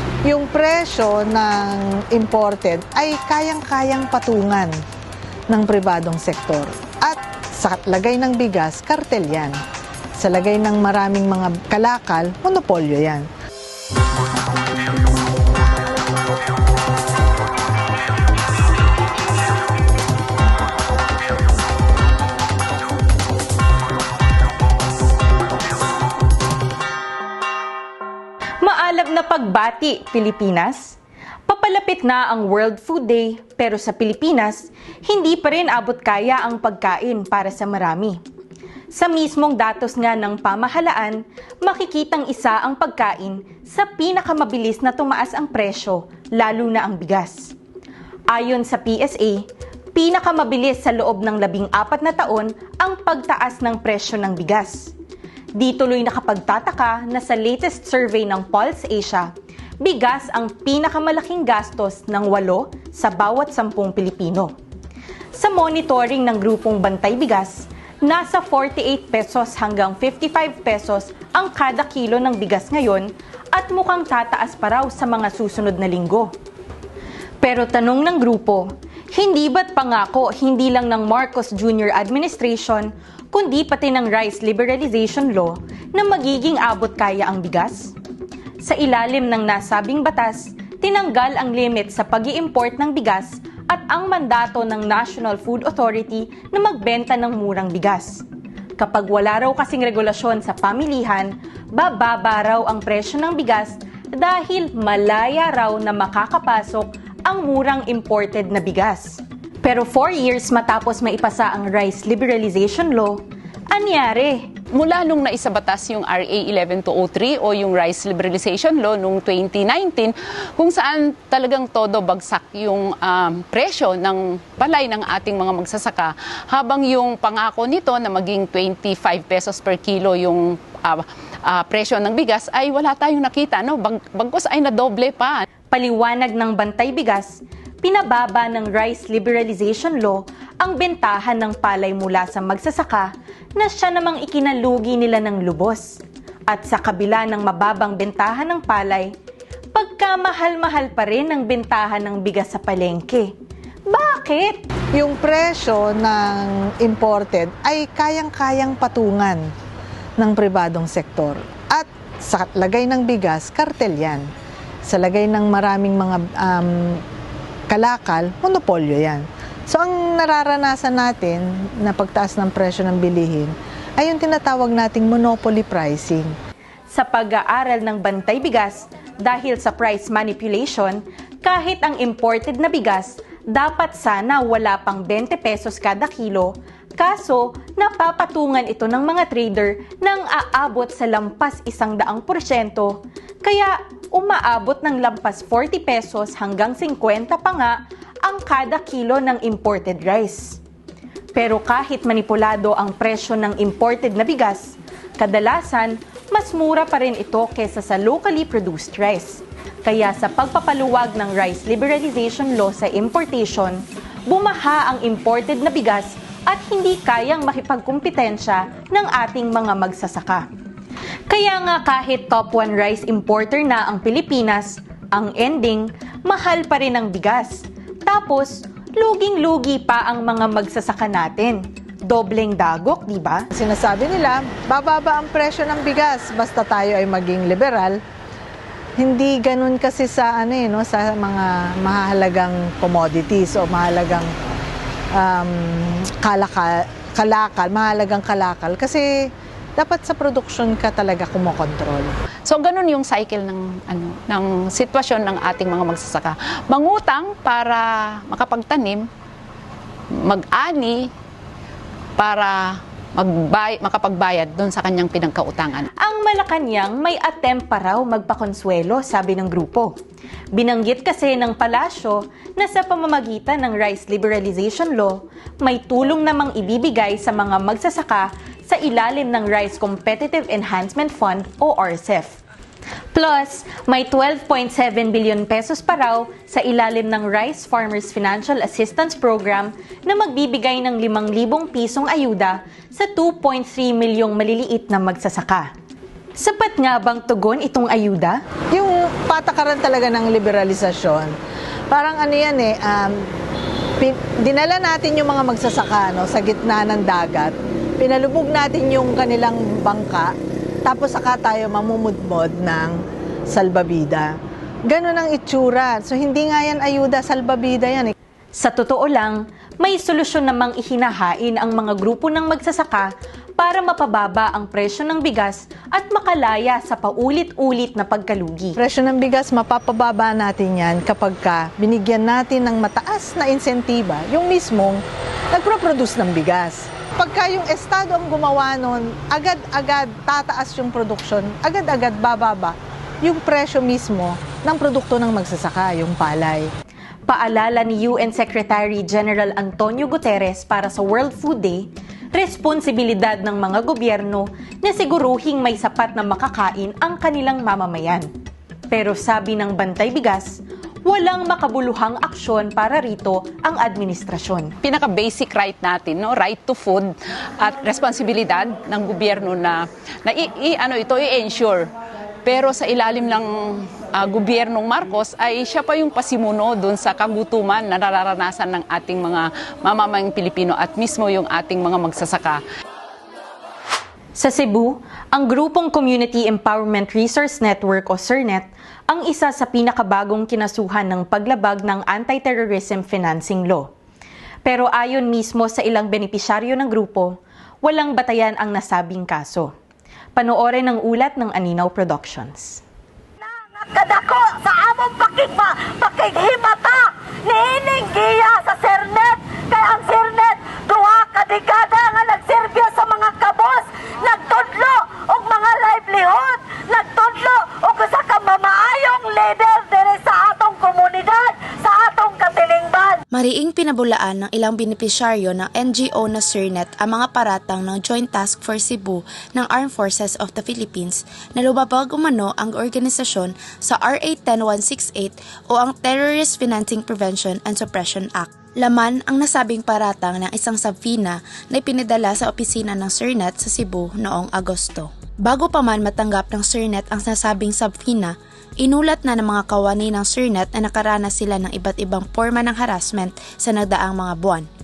Yung presyo ng imported ay kayang-kayang patungan ng pribadong sektor. At sa lagay ng bigas, kartel yan. Sa lagay ng maraming mga kalakal, monopolyo yan. Pagbati, Pilipinas. Papalapit na ang World Food Day, pero sa Pilipinas, hindi pa rin abot kaya ang pagkain para sa marami. Sa mismong datos nga ng pamahalaan, makikitang isa ang pagkain sa pinakamabilis na tumaas ang presyo, lalo na ang bigas. Ayon sa PSA, pinakamabilis sa loob ng labing apat na taon ang pagtaas ng presyo ng bigas. Di tuloy nakapagtataka na sa latest survey ng Pulse Asia, bigas ang pinakamalaking gastos ng walo sa bawat sampung Pilipino. Sa monitoring ng grupong Bantay Bigas, nasa 48 pesos hanggang 55 pesos ang kada kilo ng bigas ngayon at mukhang tataas pa raw sa mga susunod na linggo. Pero tanong ng grupo, hindi ba't pangako hindi lang ng Marcos Jr. administration, kundi pati ng rice liberalization law na magiging abot kaya ang bigas? Sa ilalim ng nasabing batas, tinanggal ang limit sa pag import ng bigas at ang mandato ng National Food Authority na magbenta ng murang bigas. Kapag wala raw kasing regulasyon sa pamilihan, bababa raw ang presyo ng bigas dahil malaya raw na makakapasok ang murang imported na bigas. Pero 4 years matapos maipasa ang rice liberalization law, anyari? Mula nung naisabatas yung RA 11203 o yung Rice Liberalization Law noong 2019 kung saan talagang todo bagsak yung um, presyo ng palay ng ating mga magsasaka habang yung pangako nito na maging 25 pesos per kilo yung ah, ah, presyo ng bigas ay wala tayong nakita no Bag- bagkos ay nadoble pa Paliwanag ng Bantay Bigas, pinababa ng rice liberalization law ang bentahan ng palay mula sa magsasaka na siya namang ikinalugi nila ng lubos. At sa kabila ng mababang bentahan ng palay, pagkamahal-mahal pa rin ang bentahan ng bigas sa palengke. Bakit? Yung presyo ng imported ay kayang-kayang patungan ng pribadong sektor. At sa lagay ng bigas, kartel yan. Sa lagay ng maraming mga um, kalakal, monopolyo yan. So ang nararanasan natin na pagtaas ng presyo ng bilihin ay yung tinatawag nating monopoly pricing. sa pag-aaral ng bantay bigas dahil sa price manipulation, kahit ang imported na bigas, dapat sana wala pang 20 pesos kada kilo, kaso napapatungan ito ng mga trader ng aabot sa lampas isang daang porsyento, kaya umaabot ng lampas 40 pesos hanggang 50 pa nga ang kada kilo ng imported rice. Pero kahit manipulado ang presyo ng imported na bigas, kadalasan mas mura pa rin ito kesa sa locally produced rice. Kaya sa pagpapaluwag ng rice liberalization law sa importation, bumaha ang imported na bigas at hindi kayang makipagkumpetensya ng ating mga magsasaka. Kaya nga kahit top 1 rice importer na ang Pilipinas, ang ending, mahal pa rin ang bigas. Tapos, luging-lugi pa ang mga magsasaka natin. Dobleng dagok, di ba? Sinasabi nila, bababa ang presyo ng bigas basta tayo ay maging liberal. Hindi ganun kasi sa ano eh, no, sa mga mahalagang commodities o mahalagang um, kalakal, kalakal, mahalagang kalakal kasi dapat sa production ka talaga kumokontrol. So ganun yung cycle ng ano ng sitwasyon ng ating mga magsasaka. Mangutang para makapagtanim, mag-ani para magbay, makapagbayad doon sa kanyang pinagkautangan. Ang Malacanang may attempt pa raw magpakonsuelo, sabi ng grupo. Binanggit kasi ng palasyo na sa pamamagitan ng rice liberalization law, may tulong namang ibibigay sa mga magsasaka sa ilalim ng Rice Competitive Enhancement Fund o RCEF. Plus, may 12.7 billion pesos pa raw sa ilalim ng Rice Farmers Financial Assistance Program na magbibigay ng 5,000 pisong ayuda sa 2.3 milyong maliliit na magsasaka. Sapat nga bang tugon itong ayuda? Yung patakaran talaga ng liberalisasyon, parang ano yan eh, um, dinala natin yung mga magsasaka no, sa gitna ng dagat, pinalubog natin yung kanilang bangka, tapos saka tayo mamumudmod ng salbabida. Ganon ang itsura. So hindi nga yan ayuda, salbabida yan eh. Sa totoo lang, may solusyon namang ihinahain ang mga grupo ng magsasaka para mapababa ang presyo ng bigas at makalaya sa paulit-ulit na pagkalugi. Presyo ng bigas, mapapababa natin yan kapag ka binigyan natin ng mataas na insentiba yung mismong nagproproduce ng bigas. Pagka yung estado ang gumawa nun, agad-agad tataas yung produksyon, agad-agad bababa yung presyo mismo ng produkto ng magsasaka, yung palay. Paalala ni UN Secretary General Antonio Guterres para sa World Food Day, responsibilidad ng mga gobyerno na siguruhing may sapat na makakain ang kanilang mamamayan. Pero sabi ng Bantay Bigas, walang makabuluhang aksyon para rito ang administrasyon. pinaka-basic right natin, no? right to food at responsibilidad ng gobyerno na, na i, i- ano ito i-ensure. Pero sa ilalim ng ah, gobyernong Marcos ay siya pa yung pasimuno doon sa kagutuman na nararanasan ng ating mga mamamayang Pilipino at mismo yung ating mga magsasaka. Sa Cebu, ang grupong Community Empowerment Resource Network o CERNET ang isa sa pinakabagong kinasuhan ng paglabag ng Anti-Terrorism Financing Law. Pero ayon mismo sa ilang benepisyaryo ng grupo, walang batayan ang nasabing kaso. Panoorin ang ulat ng Aninaw Productions. kadako sa among pakigma, pakighimata niining giya sa Sernet kay ang Sernet duha ka dekada nga nagserbyo sa mga kabos nagtudlo og mga livelihood nagtudlo og usa ka mamaayong leader diri sa atong komunidad sa atong katilingban Mariing pinabulaan ng ilang benepisyaryo ng NGO na CERNET ang mga paratang ng Joint Task Force Cebu ng Armed Forces of the Philippines na lumabag umano ang organisasyon sa RA 10168 o ang Terrorist Financing Prevention and Suppression Act. Laman ang nasabing paratang ng isang subfina na ipinadala sa opisina ng CERNET sa Cebu noong Agosto. Bago pa man matanggap ng CERNET ang nasabing subfina, Inulat na ng mga kawani ng CERNET na nakaranas sila ng iba't ibang forma ng harassment sa nagdaang mga buwan,